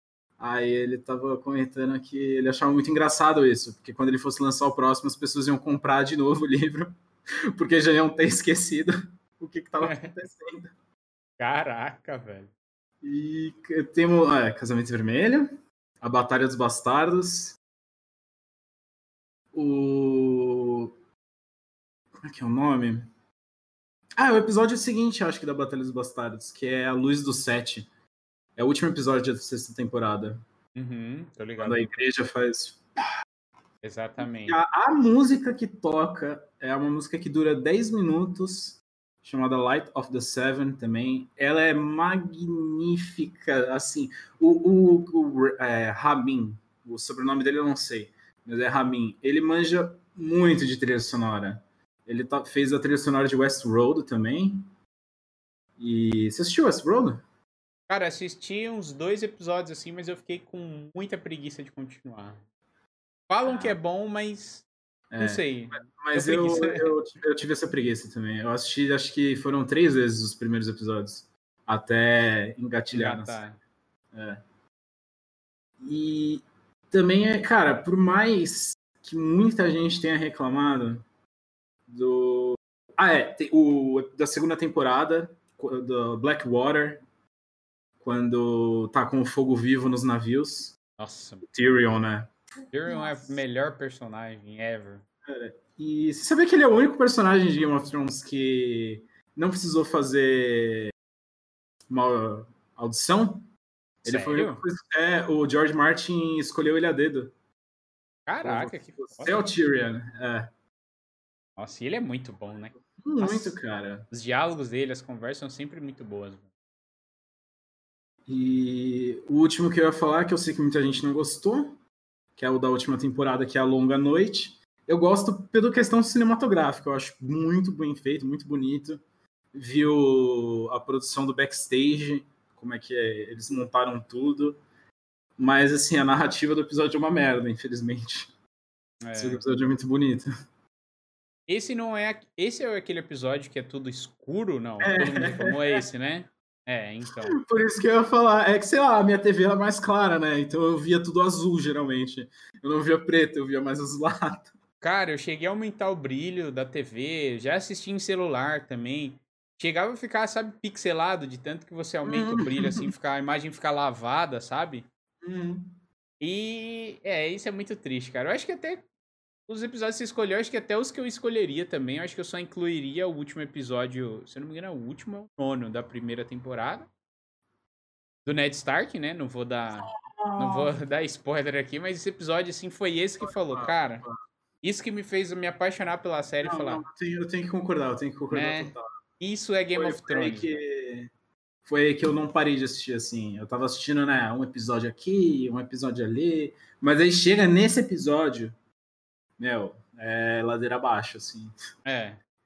Aí ele tava comentando que ele achava muito engraçado isso, porque quando ele fosse lançar o próximo, as pessoas iam comprar de novo o livro, porque já iam ter esquecido o que, que tava acontecendo. Caraca, velho. E temos é, Casamento Vermelho, A Batalha dos Bastardos, o. Como é que é o nome? Ah, o episódio seguinte, acho que, da Batalha dos Bastardos, que é A Luz do Sete. É o último episódio da sexta temporada. Uhum, tô ligado. Quando a igreja faz. Exatamente. A, a, música que toca é uma música que dura 10 minutos chamada Light of the Seven também. Ela é magnífica, assim. O, o, o é, Ramin, o sobrenome dele eu não sei, mas é Ramin. Ele manja muito de trilha sonora. Ele tá, fez a trilha sonora de Westworld também. E você assistiu Westworld? Cara, assisti uns dois episódios assim, mas eu fiquei com muita preguiça de continuar. Falam ah. que é bom, mas é, não sei. Mas eu, eu, eu, tive essa preguiça também. Eu assisti, acho que foram três vezes os primeiros episódios. Até engatilhar. Engatar. É. E também é, cara, por mais que muita gente tenha reclamado do. Ah, é, o, da segunda temporada do Blackwater, quando tá com o fogo vivo nos navios. Nossa. Tyrion, né? Tyrion é o melhor personagem ever. Cara, e você sabia que ele é o único personagem de Game of Thrones que não precisou fazer uma audição? Ele Sério? foi. É, o George Martin escolheu ele a dedo. Caraca, que Você é o Tyrion, é. Nossa, e ele é muito bom, né? Muito, Nossa, cara. Os diálogos dele, as conversas são sempre muito boas. E o último que eu ia falar, que eu sei que muita gente não gostou, que é o da última temporada, que é A Longa Noite. Eu gosto pela questão cinematográfica, eu acho muito bem feito, muito bonito. Viu a produção do backstage, como é que é, eles montaram tudo. Mas, assim, a narrativa do episódio é uma merda, infelizmente. É. Esse episódio é muito bonito. Esse não é. Esse é aquele episódio que é tudo escuro, não? É. Todo mundo é esse, né? É, então. Por isso que eu ia falar. É que, sei lá, a minha TV era mais clara, né? Então eu via tudo azul, geralmente. Eu não via preto, eu via mais azulado. Cara, eu cheguei a aumentar o brilho da TV, já assisti em celular também. Chegava a ficar, sabe, pixelado de tanto que você aumenta o brilho, assim, ficar, a imagem ficar lavada, sabe? Uhum. E é, isso é muito triste, cara. Eu acho que até os episódios que você escolheu, acho que até os que eu escolheria também, eu acho que eu só incluiria o último episódio, se eu não me engano, é o último, o nono da primeira temporada. Do Ned Stark, né? Não vou dar. Não vou dar spoiler aqui, mas esse episódio, assim, foi esse que falou, cara. Isso que me fez me apaixonar pela série não, falar. Não, eu, tenho, eu tenho que concordar, eu tenho que concordar né? total. Isso é Game foi, of Thrones. Foi que, foi que eu não parei de assistir, assim. Eu tava assistindo, né, um episódio aqui, um episódio ali. Mas aí chega nesse episódio, meu, é ladeira abaixo, assim. É.